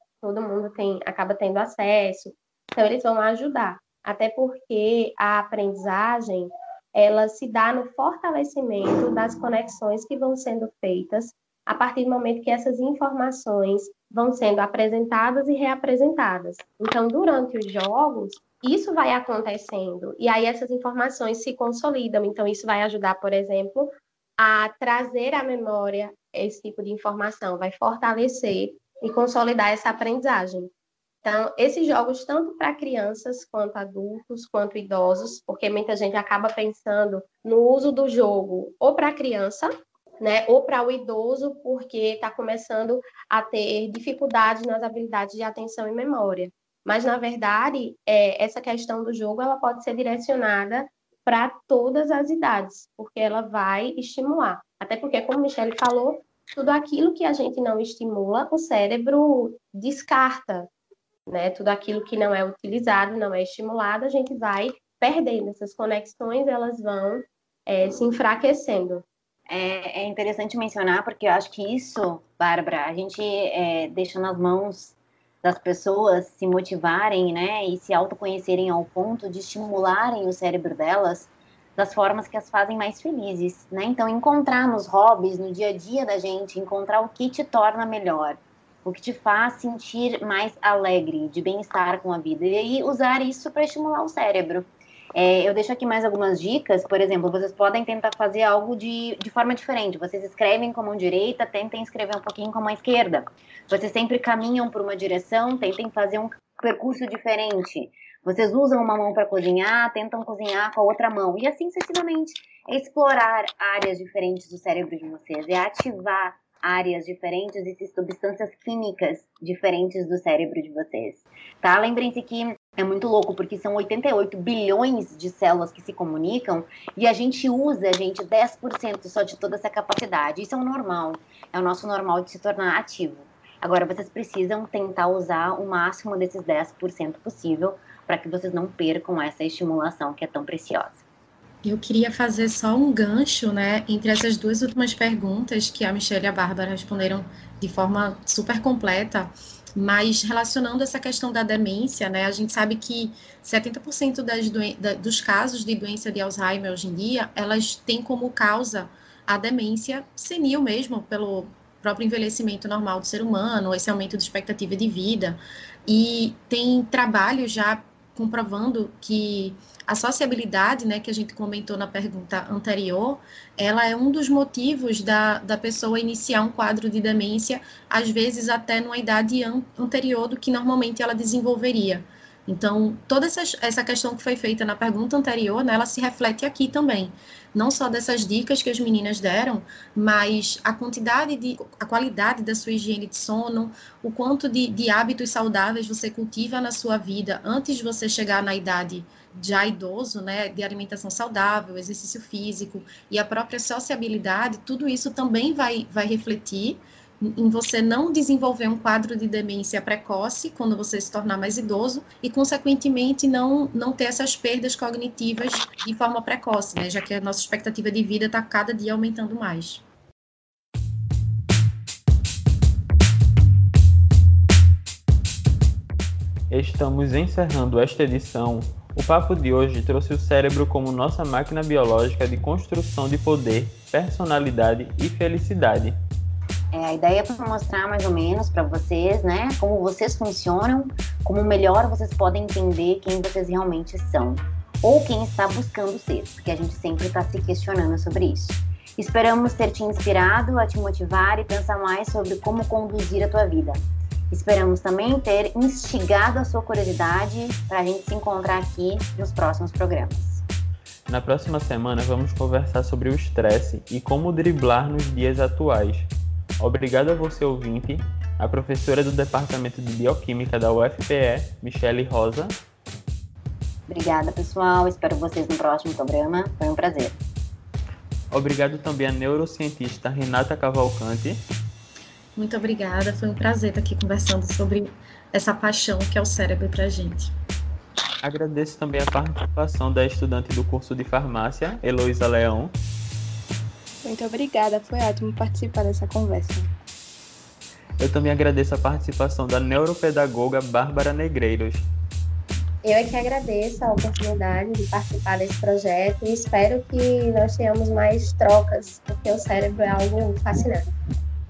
todo mundo tem, acaba tendo acesso, então eles vão ajudar, até porque a aprendizagem ela se dá no fortalecimento das conexões que vão sendo feitas a partir do momento que essas informações vão sendo apresentadas e reapresentadas. Então, durante os jogos, isso vai acontecendo e aí essas informações se consolidam. Então, isso vai ajudar, por exemplo, a trazer à memória esse tipo de informação, vai fortalecer e consolidar essa aprendizagem. Então, esses jogos, tanto para crianças, quanto adultos, quanto idosos, porque muita gente acaba pensando no uso do jogo ou para criança, né, ou para o idoso, porque está começando a ter dificuldades nas habilidades de atenção e memória. Mas, na verdade, é, essa questão do jogo ela pode ser direcionada para todas as idades, porque ela vai estimular. Até porque, como Michele falou, tudo aquilo que a gente não estimula, o cérebro descarta. Né? Tudo aquilo que não é utilizado, não é estimulado, a gente vai perdendo essas conexões, elas vão é, se enfraquecendo é, é, interessante mencionar, porque eu acho que isso, Bárbara, a gente é, deixa nas mãos das pessoas se motivarem, né, e se autoconhecerem ao ponto de estimularem o cérebro delas das formas que as fazem mais felizes, né? Então, encontrar nos hobbies, no dia a dia da gente, encontrar o que te torna melhor, o que te faz sentir mais alegre, de bem-estar com a vida, e aí usar isso para estimular o cérebro. É, eu deixo aqui mais algumas dicas. Por exemplo, vocês podem tentar fazer algo de, de forma diferente. Vocês escrevem com a mão direita, tentem escrever um pouquinho com a mão esquerda. Vocês sempre caminham por uma direção, tentem fazer um percurso diferente. Vocês usam uma mão para cozinhar, tentam cozinhar com a outra mão. E assim sucessivamente. É explorar áreas diferentes do cérebro de vocês, é ativar áreas diferentes e substâncias químicas diferentes do cérebro de vocês. Tá? Lembrem-se que é muito louco, porque são 88 bilhões de células que se comunicam e a gente usa, gente, 10% só de toda essa capacidade. Isso é o normal, é o nosso normal de se tornar ativo. Agora, vocês precisam tentar usar o máximo desses 10% possível para que vocês não percam essa estimulação que é tão preciosa. Eu queria fazer só um gancho, né, entre essas duas últimas perguntas que a Michelle e a Bárbara responderam de forma super completa. Mas relacionando essa questão da demência, né, a gente sabe que 70% das da, dos casos de doença de Alzheimer hoje em dia, elas têm como causa a demência senil mesmo, pelo próprio envelhecimento normal do ser humano, esse aumento de expectativa de vida. E tem trabalho já comprovando que a sociabilidade, né, que a gente comentou na pergunta anterior, ela é um dos motivos da, da pessoa iniciar um quadro de demência, às vezes até numa idade an anterior do que normalmente ela desenvolveria. Então, toda essa, questão que foi feita na pergunta anterior, né, ela se reflete aqui também. Não só dessas dicas que as meninas deram, mas a quantidade de, a qualidade da sua higiene de sono, o quanto de, de hábitos saudáveis você cultiva na sua vida antes de você chegar na idade já idoso, né, de alimentação saudável, exercício físico e a própria sociabilidade, tudo isso também vai, vai refletir em você não desenvolver um quadro de demência precoce quando você se tornar mais idoso e, consequentemente, não, não ter essas perdas cognitivas de forma precoce, né, já que a nossa expectativa de vida está cada dia aumentando mais. Estamos encerrando esta edição. O papo de hoje trouxe o cérebro como nossa máquina biológica de construção de poder, personalidade e felicidade. É, a ideia é para mostrar mais ou menos para vocês, né, como vocês funcionam, como melhor vocês podem entender quem vocês realmente são, ou quem está buscando ser, porque a gente sempre está se questionando sobre isso. Esperamos ter te inspirado a te motivar e pensar mais sobre como conduzir a tua vida. Esperamos também ter instigado a sua curiosidade para a gente se encontrar aqui nos próximos programas. Na próxima semana vamos conversar sobre o estresse e como driblar nos dias atuais. Obrigado a você, ouvinte, a professora do Departamento de Bioquímica da UFPE, Michele Rosa. Obrigada, pessoal. Espero vocês no próximo programa. Foi um prazer. Obrigado também à neurocientista Renata Cavalcante. Muito obrigada. Foi um prazer estar aqui conversando sobre essa paixão que é o cérebro para a gente. Agradeço também a participação da estudante do curso de farmácia, Heloísa Leão. Muito obrigada, foi ótimo participar dessa conversa. Eu também agradeço a participação da neuropedagoga Bárbara Negreiros. Eu é que agradeço a oportunidade de participar desse projeto e espero que nós tenhamos mais trocas, porque o cérebro é algo fascinante.